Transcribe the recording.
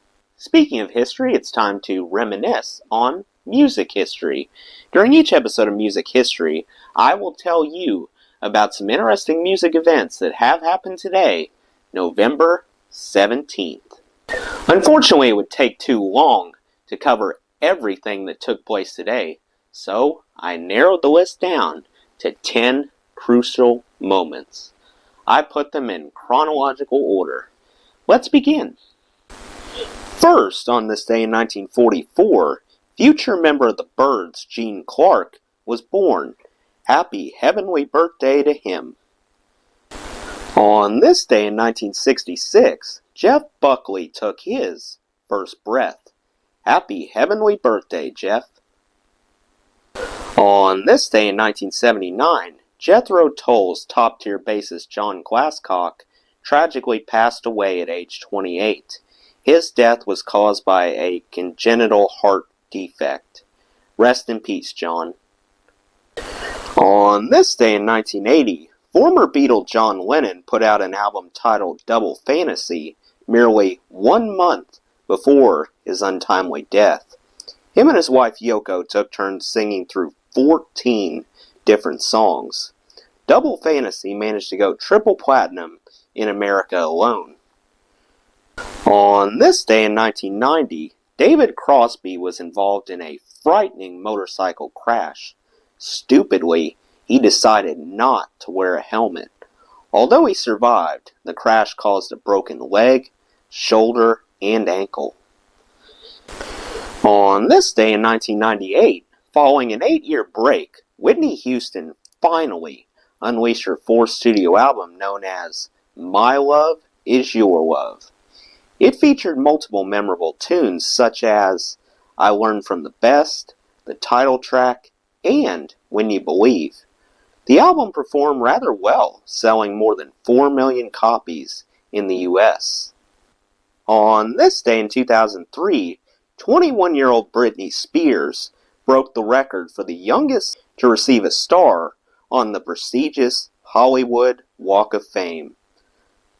Speaking of history, it's time to reminisce on music history. During each episode of Music History, I will tell you about some interesting music events that have happened today, November 17th. Unfortunately, it would take too long to cover everything that took place today, so I narrowed the list down to 10 crucial moments. I put them in chronological order. Let's begin. First, on this day in 1944, future member of the Byrds, Gene Clark, was born. Happy heavenly birthday to him. On this day in 1966, Jeff Buckley took his first breath. Happy heavenly birthday, Jeff. On this day in 1979, Jethro Tull's top tier bassist John Glascock tragically passed away at age 28. His death was caused by a congenital heart defect. Rest in peace, John. On this day in 1980, former Beatle John Lennon put out an album titled Double Fantasy merely one month before his untimely death. Him and his wife Yoko took turns singing through 14 different songs. Double Fantasy managed to go triple platinum in America alone. On this day in 1990, David Crosby was involved in a frightening motorcycle crash. Stupidly, he decided not to wear a helmet. Although he survived, the crash caused a broken leg, shoulder, and ankle. On this day in 1998, following an eight year break, Whitney Houston finally unleashed her fourth studio album known as My Love Is Your Love. It featured multiple memorable tunes such as I Learned from the Best, the title track, and When You Believe. The album performed rather well, selling more than 4 million copies in the US. On this day in 2003, 21 year old Britney Spears broke the record for the youngest to receive a star on the prestigious Hollywood Walk of Fame.